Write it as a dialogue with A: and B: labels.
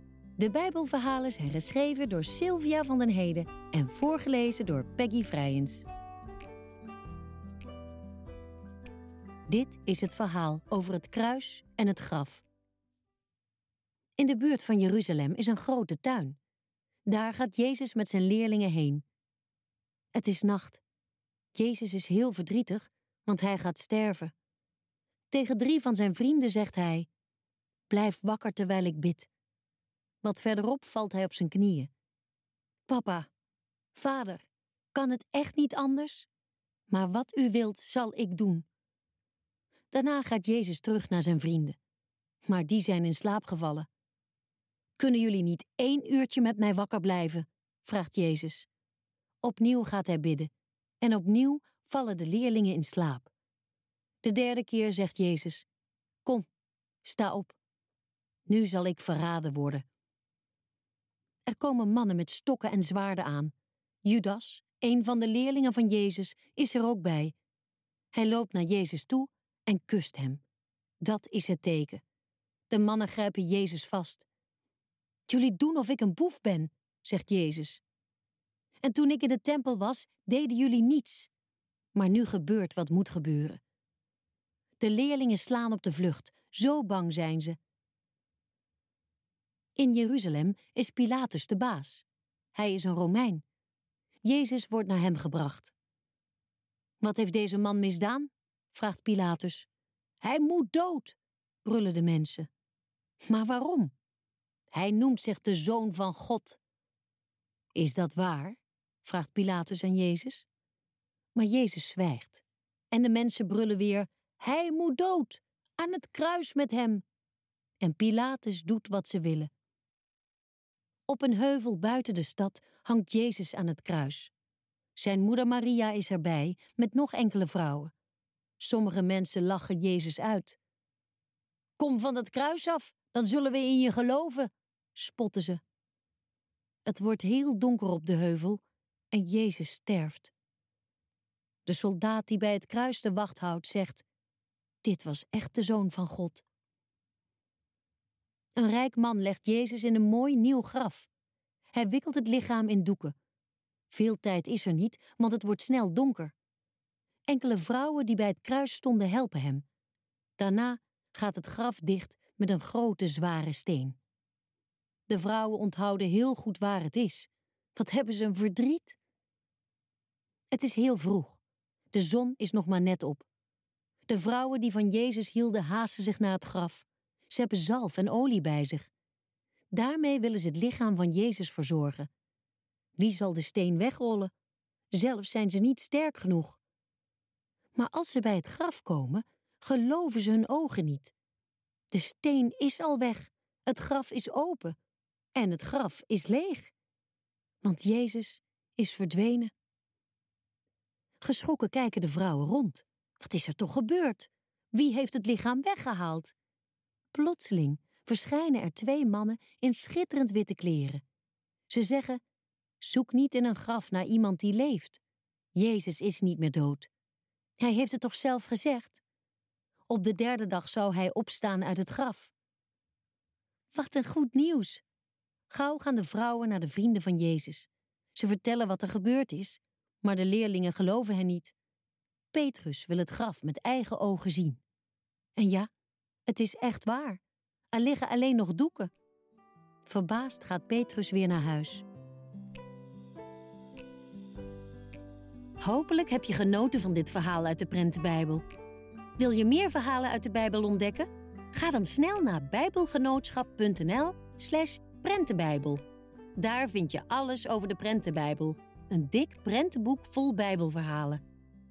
A: De Bijbelverhalen zijn geschreven door Sylvia van den Heden en voorgelezen door Peggy Vrijens. Dit is het verhaal over het kruis en het graf. In de buurt van Jeruzalem is een grote tuin. Daar gaat Jezus met zijn leerlingen heen. Het is nacht. Jezus is heel verdrietig, want hij gaat sterven. Tegen drie van zijn vrienden zegt hij: Blijf wakker terwijl ik bid. Wat verderop valt hij op zijn knieën. Papa, vader, kan het echt niet anders? Maar wat u wilt, zal ik doen. Daarna gaat Jezus terug naar zijn vrienden. Maar die zijn in slaap gevallen. Kunnen jullie niet één uurtje met mij wakker blijven? vraagt Jezus. Opnieuw gaat hij bidden. En opnieuw vallen de leerlingen in slaap. De derde keer zegt Jezus: Kom, sta op. Nu zal ik verraden worden. Er komen mannen met stokken en zwaarden aan. Judas, een van de leerlingen van Jezus, is er ook bij. Hij loopt naar Jezus toe en kust hem. Dat is het teken. De mannen grijpen Jezus vast. Jullie doen of ik een boef ben, zegt Jezus. En toen ik in de tempel was, deden jullie niets. Maar nu gebeurt wat moet gebeuren. De leerlingen slaan op de vlucht, zo bang zijn ze. In Jeruzalem is Pilatus de baas. Hij is een Romein. Jezus wordt naar hem gebracht. Wat heeft deze man misdaan? vraagt Pilatus. Hij moet dood, brullen de mensen. Maar waarom? Hij noemt zich de zoon van God. Is dat waar? vraagt Pilatus aan Jezus. Maar Jezus zwijgt. En de mensen brullen weer: hij moet dood, aan het kruis met hem. En Pilatus doet wat ze willen. Op een heuvel buiten de stad hangt Jezus aan het kruis. Zijn moeder Maria is erbij met nog enkele vrouwen. Sommige mensen lachen Jezus uit. Kom van dat kruis af, dan zullen we in je geloven, spotten ze. Het wordt heel donker op de heuvel en Jezus sterft. De soldaat die bij het kruis de wacht houdt zegt: dit was echt de zoon van God. Een rijk man legt Jezus in een mooi nieuw graf. Hij wikkelt het lichaam in doeken. Veel tijd is er niet, want het wordt snel donker. Enkele vrouwen die bij het kruis stonden helpen hem. Daarna gaat het graf dicht met een grote zware steen. De vrouwen onthouden heel goed waar het is. Wat hebben ze een verdriet? Het is heel vroeg. De zon is nog maar net op. De vrouwen die van Jezus hielden haasten zich naar het graf. Ze hebben zalf en olie bij zich. Daarmee willen ze het lichaam van Jezus verzorgen. Wie zal de steen wegrollen? Zelf zijn ze niet sterk genoeg. Maar als ze bij het graf komen, geloven ze hun ogen niet. De steen is al weg, het graf is open en het graf is leeg. Want Jezus is verdwenen. Geschrokken kijken de vrouwen rond. Wat is er toch gebeurd? Wie heeft het lichaam weggehaald? Plotseling verschijnen er twee mannen in schitterend witte kleren. Ze zeggen: Zoek niet in een graf naar iemand die leeft. Jezus is niet meer dood. Hij heeft het toch zelf gezegd? Op de derde dag zou hij opstaan uit het graf. Wat een goed nieuws! Gauw gaan de vrouwen naar de vrienden van Jezus. Ze vertellen wat er gebeurd is, maar de leerlingen geloven hen niet. Petrus wil het graf met eigen ogen zien. En ja, het is echt waar. Er liggen alleen nog doeken. Verbaasd gaat Petrus weer naar huis. Hopelijk heb je genoten van dit verhaal uit de Prentenbijbel. Wil je meer verhalen uit de Bijbel ontdekken? Ga dan snel naar bijbelgenootschap.nl/slash prentenbijbel. Daar vind je alles over de Prentenbijbel, een dik prentenboek vol Bijbelverhalen.